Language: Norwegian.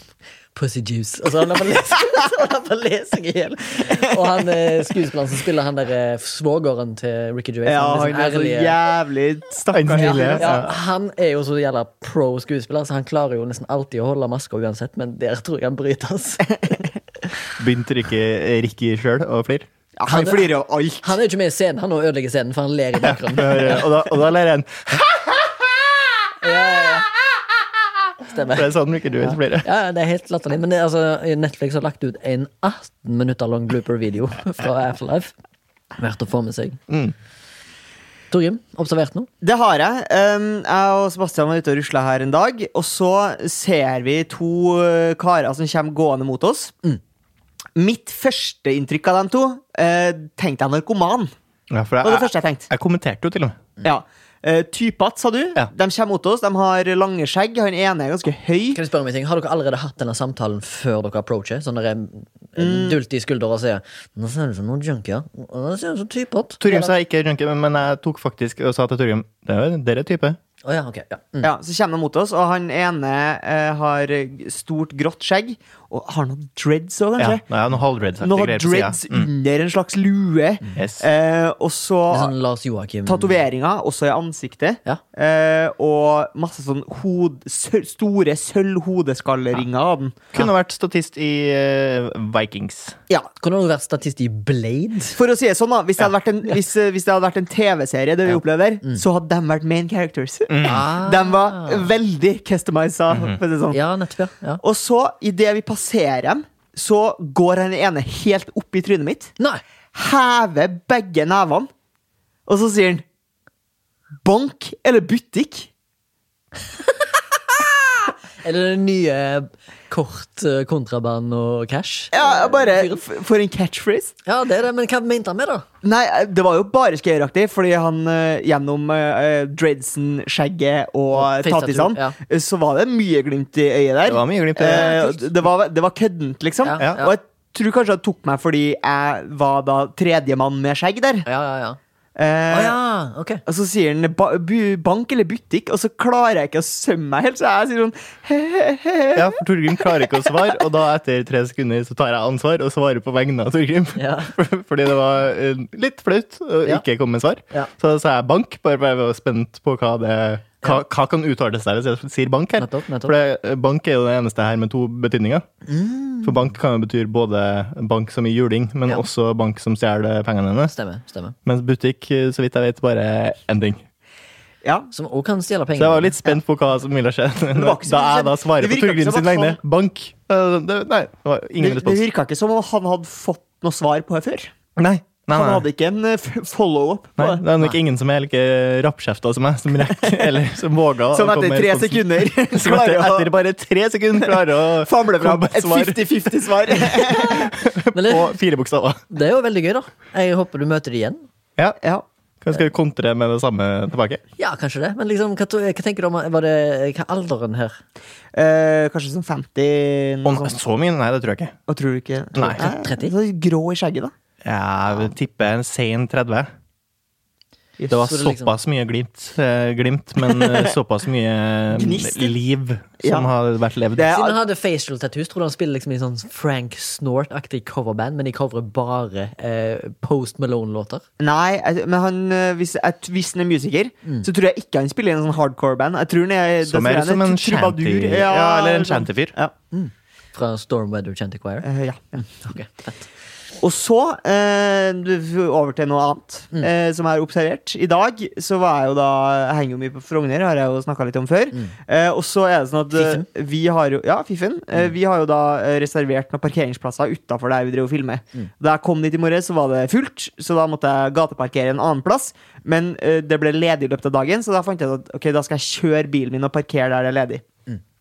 Pussy juice. Og så holder han på å lese- så holder han på å lese seg i hjel. Og han eh, skuespilleren som spiller han der eh, svogeren til Ricky Gervais. Ja, han han liksom er så ærlige- jævlig Han stakkars. er ja, jævlig, ja, ja. han er jo så jævla pro skuespiller, så han klarer jo nesten alltid å holde maska uansett, men der tror jeg han altså. brytes. Begynte ikke Ricky sjøl å flire? Ja, han flirer av alt. Han er jo ikke med i scenen, han nå ødelegger scenen, for han ler i bakgrunnen. Ja, og, da, og da ler jeg en. Stemmer. For det er sånn ikke du vet flere. Ja, ja, det er helt latterlig. Men det, er altså, Netflix har lagt ut en 18 minutter lang blooper-video fra Afterlife. Verdt å få med seg. Torgrim, observert noe? Det har jeg. Um, jeg og Sebastian var ute og rusla her en dag, og så ser vi to uh, karer som kommer gående mot oss. Mm. Mitt første inntrykk av dem to uh, tenkte jeg narkoman. Ja, for Det var det første jeg tenkte. jeg kommenterte jo til og med. Ja. Uh, Typat, sa du. Mm. Ja. De kommer mot oss. De har lange skjegg. Han ene er ganske høy. Kan jeg spørre om en ting? Har dere allerede hatt denne samtalen før dere approacher? Sånn dere mm. dulter i skulder og sier 'Nå ser du ut som noen junkier'. «Å, Nå ser du ut som typot. Torgrim sa ikke junkie, men- men jeg tok faktisk og sa til Torgrim Det er jo dere type. Å ja, ok. Ja. Mm. Ja, Så kommer de mot oss, og han ene eh, har stort, grått skjegg og har noen dreads òg, Ja, kanskje. det er noe halvdreadsaktig Noen greier på siden. Mm. dreads under en slags lue. Yes. Eh, og så Litt Sånn Lars Joakim. tatoveringer, også i ansiktet. Ja. Eh, og masse sånn hod, sø, store sølvhodeskalleringer av den. Kunne vært statist i eh, Vikings. Ja. Kunne du vært statist i Blade? For å si det sånn, da. Hvis det hadde vært en, hvis, eh, hvis det hadde vært en TV-serie, det vi opplever, Mm. så hadde de vært main characters. Ah. De var veldig customiza. for å si det sånn. Mhm. Ja, nettopp, ja. ja. Og så, idet vi passerer dem, så går han ene helt opp i trynet mitt, Nei! hever begge nevene, og så sier han Bank eller butikk? Er det den nye kort, eh, kontraband og cash? Ja, jeg bare, f- For en catchphrase. Ja, det er det, men hva mente han med, da? Nei, eh, det var jo bare skøyeraktig, fordi han eh, gjennom eh, eh, dreadsen, skjegget og Og face-tattoo, tattisene, ja. eh, så var det mye glimt i øyet der. Det var mye glimt i Eh, øyet. d- det var, det var køddent, liksom. Ja, ja. Og jeg tror kanskje han tok meg fordi jeg var da tredjemann med skjegg der. Ja, ja, ja. Å Eh, ja, ok. Og så sier han ba bu bank eller butikk, og så klarer jeg ikke å sømme meg helt, så jeg sier sånn he-he-he. Ja, for Torgrim klarer ikke å svare, og da etter tre sekunder så tar jeg ansvar og svarer på vegne av Torgrim. Ja. Fordi det var eh, litt flaut å Ja. ikke komme med svar. Ja. Så da sa jeg bank, bare for jeg var spent på hva det hva, hva kan uttale seg hvis jeg sier bank her? Nettopp, nettopp. For det, eh, bank er jo det eneste her med to betydninger. For bank kan jo bety både bank som i juling, men Mm. Ja. også bank som stjeler pengene hennes. Stemmer. stemmer. Mens butikk, eh, så vidt jeg vet, bare er en ting. Ja. Som også kan stjele penger. Så jeg var litt spent på hva som ville skje var ikke så da mye jeg da skjedd. svarer Det på virker ikke Torgrim som sin at vegne. han- Bank! Eh, Det, nei, det var Det, ingen det respons. virka ikke som om han hadde fått noe svar på det før. Nei. Nei, Han nei. hadde ikke en eh, f- follow-up på nei, det. det er nok ingen som er like rappkjefta som meg, som rekker eller som våger. å Sånn komme etter med tre responsen. sekunder Som etter, klarer å etter bare tre sekunder klarer å famle komme fram med et et svar 50-50-svar. Men det, på fire bokstaver. det er jo veldig gøy, da. Jeg håper du møter dem igjen. Ja, ja. Kanskje skal vi kontre med det samme tilbake? Ja, kanskje det. Men liksom, hva, to- hva tenker du om Var det hva er alderen her? Eh, kanskje sånn 50 Om, noe sånt. så mye? Nei, det tror jeg ikke. Og tror du ikke Eh, 30? Nei. Så grå i skjegget, da. Jeg vil tippe en sein 30. Yes. Det var Så det liksom- såpass mye glimt, eh, glimt men eh, såpass mye eh, Gnist. liv Ja. som har vært levd. Det er- Siden han hadde facial tattoos, tror du han spiller liksom i sånn Frank Snort-aktig coverband, men de coverer bare eh, Post Malone-låter? Nei, jeg- men han, eh, hvis, jeg- hvis han er musiker, så tror jeg ikke han spiller i en sånn hardcore-band. Jeg tror han er Som da tror er jeg han Mm. som en tr- trubadur. shanty ja, Eller en shantyfyr. Ja. Fra Storm Weather Chanty Choir? Eh, ja. ja. Ok, fett. Og så, eh, du- over til noe annet eh, som jeg har observert. I dag så var jeg jo da Jeg henger jo mye på Frogner, har jeg jo snakka litt om før. Eh, og så er det sånn at eh, vi har jo Ja, Fiffen. Eh, vi har jo da eh, reservert noen parkeringsplasser utafor der vi drev og filmer. Da jeg kom dit i morges, så var det fullt, så da måtte jeg gateparkere en annen plass. Men eh, det ble ledig i løpet av dagen, så da fant jeg ut at ok, da skal jeg kjøre bilen min og parkere der det er ledig.